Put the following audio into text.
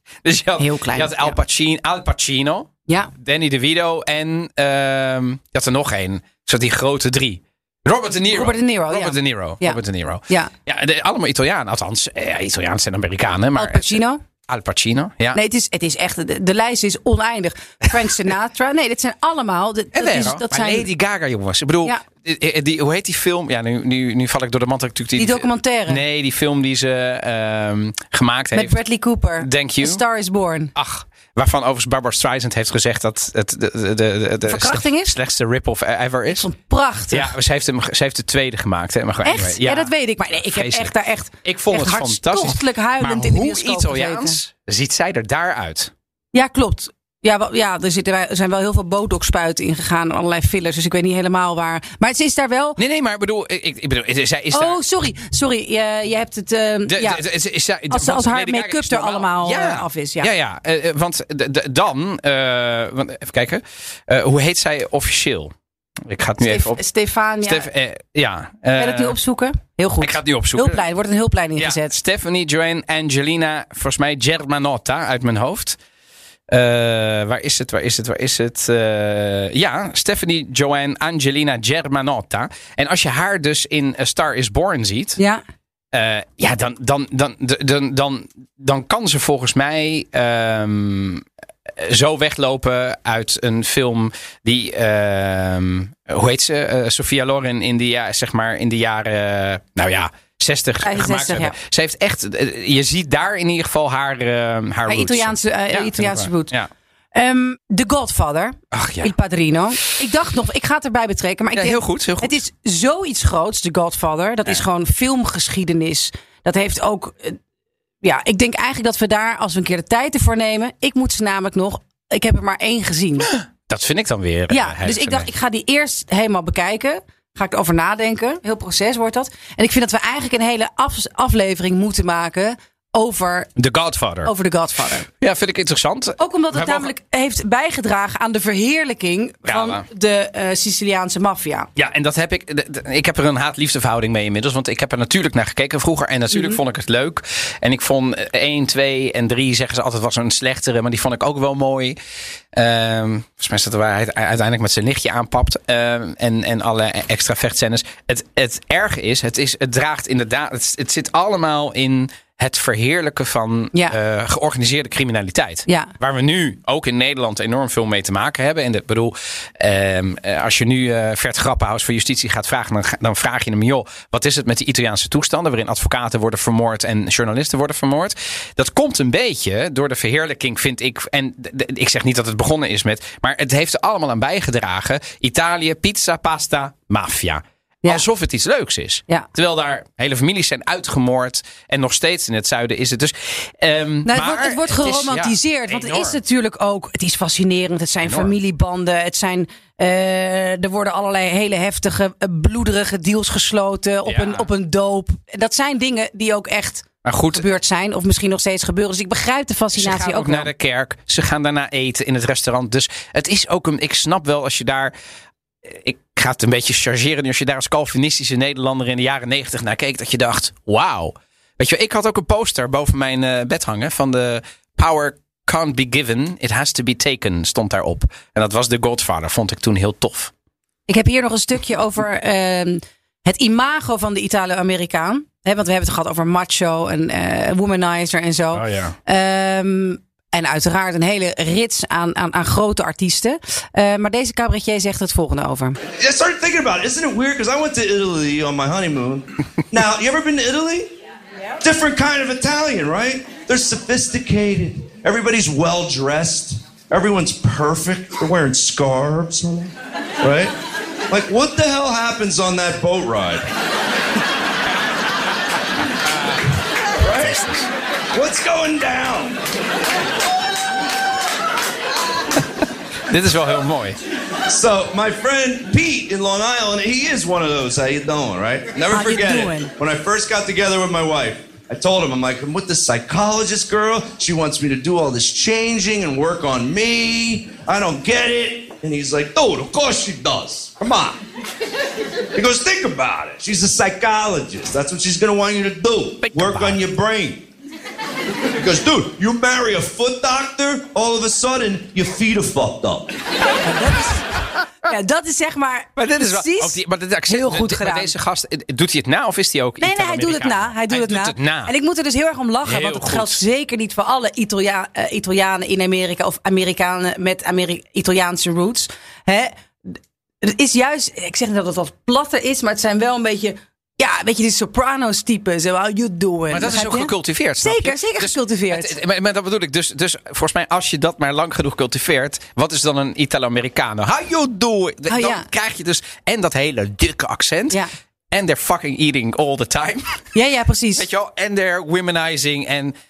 Dus je had, Heel klein, Je had Al ja. Pacino, Al Pacino ja. Danny DeVito en ehm je had er nog één. Zo die grote drie. Robert De Niro. Robert De Niro, Robert ja. De Niro. Ja. Robert De Niro. Ja. Ja, de- allemaal Italiaan. Althans, eh, Italiaans en Amerikanen. Maar Al Pacino. Al Pacino, ja. Nee, het is, het is echt, de, de lijst is oneindig. Frank Sinatra. Nee, dit zijn allemaal. dit- En dat is, Vero. dat maar zijn Lady Gaga, jongens. Ik bedoel, Ja. eh, eh, die, hoe heet die film? Ja, nu, nu, nu val ik door de mand. dat ik Natuurlijk Die documentaire. Nee, die film die ze ehm, gemaakt met heeft. Bradley Cooper. Thank you. A Star is Born. Ach, waarvan overigens Barbara Streisand heeft gezegd dat het de, de, de, de Verkrachting is? slechtste rip-off e-, ever is. Prachtig. Ja, ze heeft, hem, ze heeft de tweede gemaakt. Hè? Maar gewoon, Echt? anyway, Ja. dat weet ik. Maar nee, ik heb Vreselijk. echt daar echt. Ik vond echt het fantastisch. hartstochtelijk huilend maar in de hoe bioscoop Italiaans gezeten. ziet zij er daaruit? Ja, klopt. Ja, wel- ja er, zitten, wij- er zijn wel heel veel botox-spuiten ingegaan. Allerlei fillers. Dus ik weet niet helemaal waar. Maar ze is daar wel. Nee, nee, maar ik bedoel, ik, ik bedoel eh, zij is daar... Oh, sorry. Sorry. Je, je hebt het. ehm, De- ja. de- de- is- is zij- Als- want als haar Lady Gaga make-up is er normaal- allemaal, eh, af is, ja. ja, Eh, eh, want de- de- dan, eh, want, even kijken, Eh, hoe heet zij officieel? Ik ga het nu even op. Stefania. Stef, eh, ja. eh, Kan je dat nu opzoeken? Heel goed. Ik ga het nu opzoeken. Hulplijn. Er wordt een hulplijn ja, ingezet. Stephanie, Joanne, Angelina, volgens mij Germanotta uit mijn hoofd. Eh, waar is het, waar is het, waar is het? Eh, ja, Stephanie, Joanne, Angelina, Germanotta. En als je haar dus in A Star is Born ziet, Ja. eh, ja, dan, dan, dan, dan, dan, dan kan ze volgens mij ehm, zo weglopen uit een film die, ehm, hoe heet ze? Eh, Sophia Loren in de, ja, zeg maar in de jaren, nou ja, 60 65, gemaakt. zou ja. hebben. Ze heeft echt, eh, je ziet daar in ieder geval haar, ehm, haar Haar roots. Italiaanse, eh, Ja, Italiaanse vind ik bloed. wel. Ja. Ehm, The Godfather. Ach ja. Il Padrino. Ik dacht nog, ik ga het erbij betrekken. Maar ik Ja, denk, heel goed, heel goed. Het is zoiets groots, The Godfather. Dat is gewoon filmgeschiedenis. Dat heeft ook... eh, ja, ik denk eigenlijk dat we daar, als we een keer de tijd ervoor nemen... Ik moet ze namelijk nog... Ik heb er maar één gezien. Dat vind ik dan weer. eh, Ja, dus heilig ik dacht, ik ga die eerst helemaal bekijken. Ga ik erover nadenken. Heel proces wordt dat. En ik vind dat we eigenlijk een hele af- aflevering moeten maken... Over, The Godfather. over The Godfather. Ja, vind ik interessant. Ook omdat We het hebben namelijk heeft bijgedragen aan de verheerlijking Ja, van maar- de eh, Siciliaanse maffia. Ja, en dat heb ik. d- d- Ik heb er een haat-liefdeverhouding mee inmiddels. Want ik heb er natuurlijk naar gekeken vroeger. En natuurlijk Mhm. vond ik het leuk. En ik vond 1, 2 en 3 zeggen ze altijd was een slechtere. Maar die vond ik ook wel mooi. Ehm, volgens mij is dat waar hij het u- uiteindelijk met zijn lichtje aanpapt. Ehm, en, en alle extra vechtscènes. Het, het erge is, het is, het draagt inderdaad. Het, het zit allemaal in het verheerlijken van Ja. eh, georganiseerde criminaliteit. Ja. Waar we nu ook in Nederland enorm veel mee te maken hebben. En ik bedoel, ehm, eh, als je nu eh Vert Grappenhuis voor justitie gaat vragen, dan, ga- dan vraag je hem, joh, wat is het met die Italiaanse toestanden waarin advocaten worden vermoord en journalisten worden vermoord? Dat komt een beetje door de verheerlijking, vind ik. En d- d- ik zeg niet dat het begonnen is met, maar het heeft er allemaal aan bijgedragen. Italië, pizza, pasta, maffia. Ja. Alsof het iets leuks is. Ja. Terwijl daar hele families zijn uitgemoord. En nog steeds in het zuiden is het dus. ehm, Nou, maar het, wordt, het wordt is, ja, geromantiseerd. want het enorm. is natuurlijk ook. Het is fascinerend. Het zijn Enorm. familiebanden. Het zijn, eh, er worden allerlei hele heftige, eh, bloederige deals gesloten. Op, Ja. een, op een doop. Dat zijn dingen die ook echt Maar goed, gebeurd zijn. Of misschien nog steeds gebeuren. Dus ik begrijp de Ze fascinatie gaan ook, ook wel. naar de kerk. Ze gaan daarna eten in het restaurant. Dus het is ook een. Ik snap wel als je daar. Ik ga het een beetje chargeren. nu. Als je daar als Calvinistische Nederlander in de jaren negentig naar keek, dat je dacht: wauw. Weet je, wel, ik had ook een poster boven mijn eh, bed hangen van de Power Can't Be Given, It Has to Be Taken, stond daarop. En dat was The Godfather, vond ik toen heel tof. Ik heb hier nog een stukje over ehm, het imago van de Italo-Amerikaan. Hè, want we hebben het gehad over macho en eh, womanizer en zo. ja. Ehm, en uiteraard een hele rits aan, aan, aan grote artiesten. Eh, maar deze cabaretier zegt het volgende over. I started thinking about it. Isn't it weird? Because I went to Italy on my honeymoon. now, you ever been to Italy? Different kind of Italian, right? They're sophisticated. Everybody's well dressed. Everyone's perfect. They're wearing scarves, right? Like, what the hell happens on that boat ride? right? What's going down? Dit is wel heel mooi. So my friend Pete in Long Island, he is one of those. How you doing, right? Never How you forget doing? it. When I first got together with my wife, I told him, I'm like, I'm with this psychologist girl. She wants me to do all this changing and work on me. I don't get it. And he's like, dude, of course she does. Come on. He goes, think about it. She's a psychologist. That's what she's gonna want you to do. Think work about on your brain. He goes, dude, you marry a foot doctor, all of a sudden your feet are fucked up. Ja, dat is zeg maar, Ah. Maar dit is wel- precies ook die- maar dit accent- heel dit- goed maar gedaan. deze gast, eh, doet hij het na of is hij ook Nee, nee, hij doet het Italo-Amerikaan? na. Hij doet, het, na. na. En ik moet er dus heel erg om lachen. Heel want het goed. geldt zeker niet voor alle Italia- eh, Italianen in Amerika. Of Amerikanen met Ameri- Italiaanse roots. Hè? D- Het is juist, ik zeg niet dat het wat platter is. Maar het zijn wel een beetje, ja, een beetje die sopranos type. Zo, how you doing? Maar dat is Begrijp ook je? gecultiveerd. snap Zeker, je? zeker Dus gecultiveerd. het- het- maar, maar dat bedoel ik. Dus, dus volgens mij, als je dat maar lang genoeg cultiveert, wat is dan een Italo-Americano? How you doing? Dan Oh, ja. krijg je dus en dat hele dikke accent. Ja. En they're fucking eating all the time. ja, ja, precies. Weet je wel? En they're womenizing. En